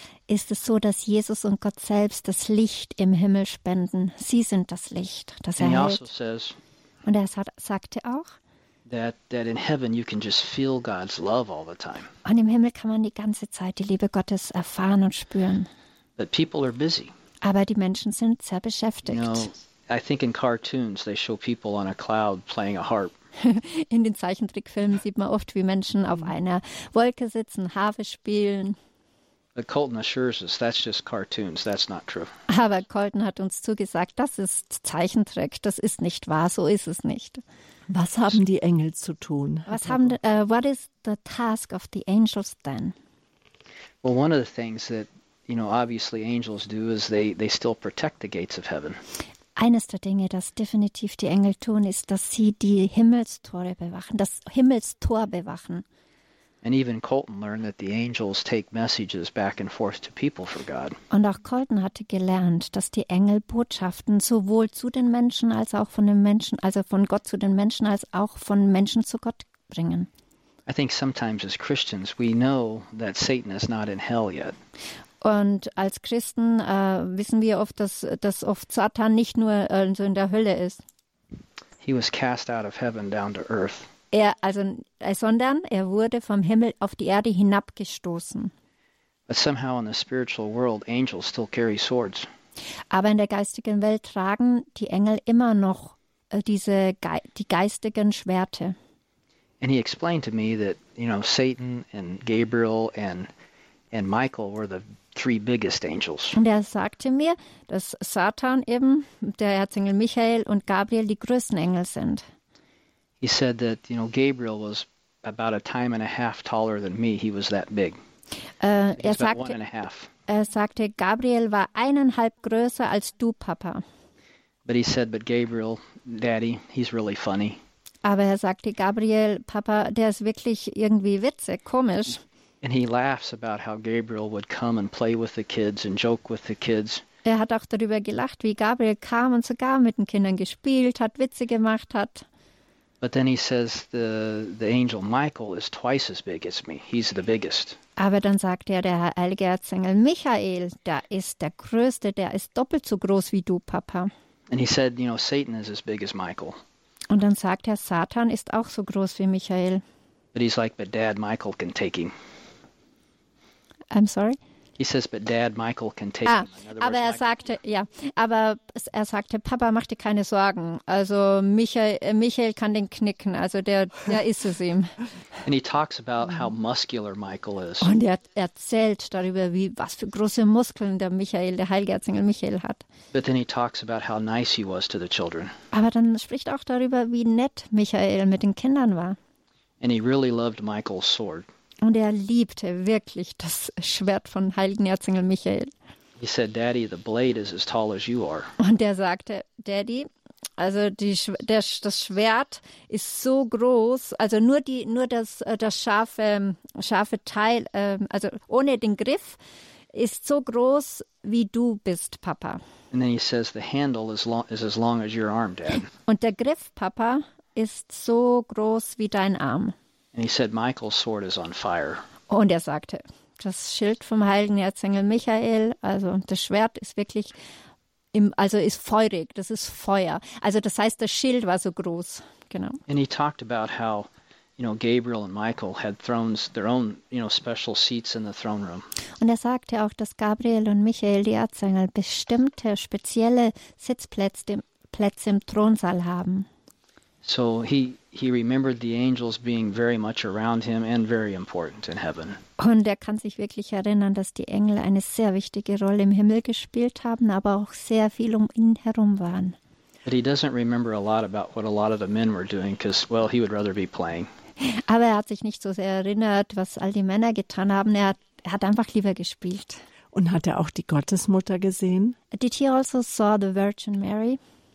ist es so, dass Jesus und Gott selbst das Licht im Himmel spenden. Sie sind das Licht, das And he also erhält. says Und er sa- sagte auch, that, that in heaven, you can just feel God's love all the time. und im Himmel kann man die ganze Zeit die Liebe Gottes erfahren und spüren. But people are busy. Aber die Menschen sind sehr You beschäftigt. know, I think in cartoons, they show people on a cloud playing a harp. In den Zeichentrickfilmen sieht man oft, wie Menschen auf einer Wolke sitzen, Harfe spielen. But Colton assures us that's just cartoons. That's not true. Aber Colton hat uns zugesagt, das ist Zeichentrick, das ist nicht wahr, so ist es nicht. Was haben die Engel zu tun? Was haben, äh, what is the task of the angels then? Well, one of the things that you know obviously angels do is they they still protect the gates of heaven. Eines der Dinge, das definitiv die Engel tun, ist, dass sie die Himmelstore bewachen, das Himmelstor bewachen. And even Colton learned that the angels take messages back and forth to people for God. Und auch Colton hatte gelernt, dass die Engel Botschaften sowohl zu den Menschen als auch von den Menschen, also von Gott zu den Menschen, als auch von Menschen zu Gott bringen. I think sometimes as Christians we know that Satan is not in hell yet. Und als Christen äh, wissen wir oft, dass, dass oft Satan nicht nur äh, so in der Hölle ist. He was cast out of heaven down to earth. Er, also, äh, sondern er wurde vom Himmel auf die Erde hinabgestoßen. But somehow in the spiritual world angels still carry swords. Aber in der geistigen Welt tragen die Engel immer noch äh, diese Ge die geistigen Schwerte. And he explained to me that, you know, Satan and Gabriel and and Michael were the three biggest angels. Und er sagte mir, dass Satan eben, der Erzengel Michael und Gabriel die größten Engel sind. He said that, you know, Gabriel was about a time and a half taller than me. He was that big. Äh, He er, was about one and a sagte, half. er sagte, Gabriel war eineinhalb größer als du, Papa. But he said, but Gabriel, Daddy, he's really funny. Aber er sagte, Gabriel, Papa, der ist wirklich irgendwie witzig, komisch. And he laughs about how Gabriel would come and play with the kids and joke with the kids. Er hat auch darüber gelacht, wie Gabriel kam und sogar mit den Kindern gespielt hat, Witze gemacht hat. But then he says the the angel Michael is twice as big as me. He's the biggest. Aber dann sagte er, der heilige Erzengel Michael, der ist der Größte, der ist doppelt so groß wie du, Papa. And he said, you know, Satan is as big as Michael. Und dann sagt er, Satan ist auch so groß wie Michael. But he's like, but Dad, Michael can take him. I'm sorry. He says, but Dad, Michael can take Ah, him. In other aber er words, Michael- sagte, ja, aber s- er sagte, Papa, mach dir keine Sorgen. Also Michael, äh, Michael kann den knicken, also der, der ist es ihm. and he talks about how muscular Michael is. Und er erzählt darüber, wie was für große Muskeln der Michael, der heilige Erzengel Michael hat. But then he talks about how nice he was to the children. Aber dann spricht auch darüber, wie nett Michael mit den Kindern war. And he really loved Michael's sword. Und er liebte wirklich das Schwert von heiligen Erzengel Michael. He said, Daddy, the blade is as tall as you are. Und er sagte, Daddy, also die, Sch- der, Sch- das Schwert ist so groß, also nur die, nur das, äh, das scharfe, scharfe Teil, ähm, also ohne den Griff, ist so groß wie du bist, Papa. And then he says, the handle is, long, is as long as your arm, Dad. Und der Griff, Papa, ist so groß wie dein Arm. And he said, Michael's sword is on fire. Und er sagte, das Schild vom heiligen Erzengel Michael, also das Schwert ist wirklich, im, also ist feurig, das ist Feuer. Also das heißt, das Schild war so groß, genau. And he talked about how, you know, Gabriel and Michael had thrones, their own, you know, special seats in the throne room. Und er sagte auch, dass Gabriel und Michael, die Erzengel, bestimmte spezielle Sitzplätze Plätze im Thronsaal haben. So he, he remembered the angels being very much around him and very important in heaven. Und er kann sich wirklich erinnern, dass die Engel eine sehr wichtige Rolle im Himmel gespielt haben, aber auch sehr viel um ihn herum waren. But he doesn't remember a lot about what a lot of the men were doing because, well, he would rather be playing. Aber er hat sich nicht so sehr erinnert, was all die Männer getan haben. Er hat, er hat einfach lieber gespielt. Und hat er auch die Gottesmutter gesehen? Did he also saw the Virgin Mary,